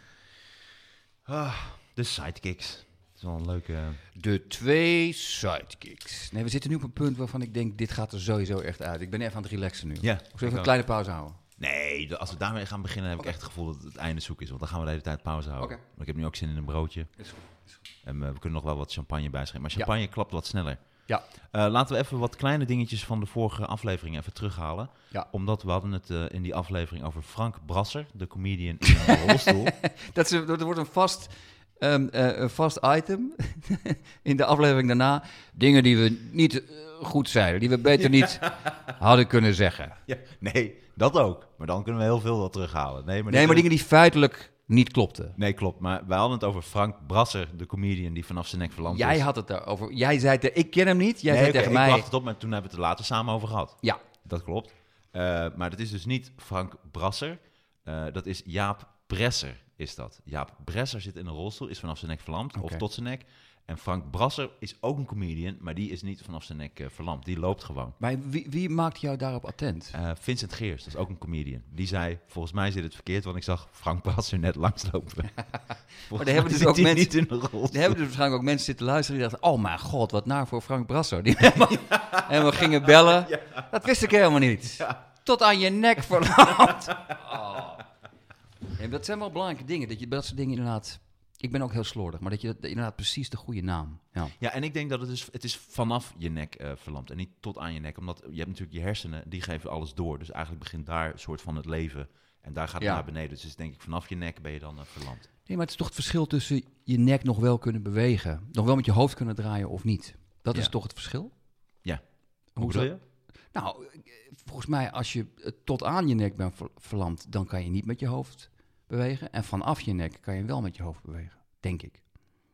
Ah, De sidekicks. Dat is wel een leuke... eh, De twee sidekicks. Nee, we zitten nu op een punt waarvan ik denk, dit gaat er sowieso echt uit. Ik ben even aan het relaxen nu. Ja, Of ik zullen we ook. een kleine pauze houden? Nee, de- als we daarmee gaan beginnen heb ik echt het gevoel dat het einde zoek is. Want dan gaan we de hele tijd pauze houden. Oké. Want Ik heb nu ook zin in een broodje. En eh, we kunnen nog wel wat champagne bijschrijven. Maar champagne klapt wat sneller. Ja. Eh, laten we even wat kleine dingetjes van de vorige aflevering even terughalen. Ja. Omdat we hadden het eh, in die aflevering over Frank Brasser, de comedian in een rolstoel. Dat, is, dat wordt een vast, ehm, eh, een vast item in de aflevering daarna. Dingen die we niet eh, goed zeiden, die we beter niet hadden kunnen zeggen. Ja, nee, dat ook. Maar dan kunnen we heel veel wel terughalen. Nee, maar, Nee, dit maar is- dingen die feitelijk niet klopten. Nee, klopt. Maar wij hadden het over Frank Brasser, de comedian die vanaf zijn nek verlamd Jij is. had het daarover. Jij zei te, ik ken hem niet. Jij dus- nee, zei oké, tegen ik mij. wacht het op, maar toen hebben we het er later samen over gehad. Ja, Dat klopt. Eh, maar dat is dus niet Frank Brasser. Eh, dat is Jaap Bresser, is dat. Jaap Bresser zit in een rolstoel, is vanaf zijn nek verlamd Oké. of tot zijn nek. En Frank Brasser is ook een comedian, maar die is niet vanaf zijn nek eh, verlamd. Die loopt gewoon. maar wie, wie maakt jou daarop attent? Eh, Vincent Geers, dat is ook een comedian. Die zei, volgens mij zit het verkeerd, want ik zag Frank Brasser net langslopen. maar hebben dus ook mensen- niet in een rolstoel. Er hebben dus waarschijnlijk ook mensen zitten luisteren die dachten... oh mijn god, wat naar voor Frank Brasser. Die helemaal- en we gingen bellen. Dat wist ik helemaal niet. Tot aan je nek verlamd. Oh. En dat zijn wel belangrijke dingen. Dat je dat soort dingen inderdaad... Ik ben ook heel slordig, maar dat je dat, inderdaad precies de goede naam... Ja. Ja, en ik denk dat het is, het is vanaf je nek eh, verlamd en niet tot aan je nek. Omdat je hebt natuurlijk je hersenen, die geven alles door. Dus eigenlijk begint daar een soort van het leven. En daar gaat het Ja. naar beneden. Dus het is denk ik vanaf je nek ben je dan eh, verlamd. Nee, maar het is toch het verschil tussen je nek nog wel kunnen bewegen... nog wel met je hoofd kunnen draaien of niet. Dat is Ja. toch het verschil? Ja. Hoe bedoel zou- Nou, eh, volgens mij als je eh, tot aan je nek bent ver- verlamd, dan kan je niet met je hoofd bewegen. En vanaf je nek kan je wel met je hoofd bewegen, denk ik.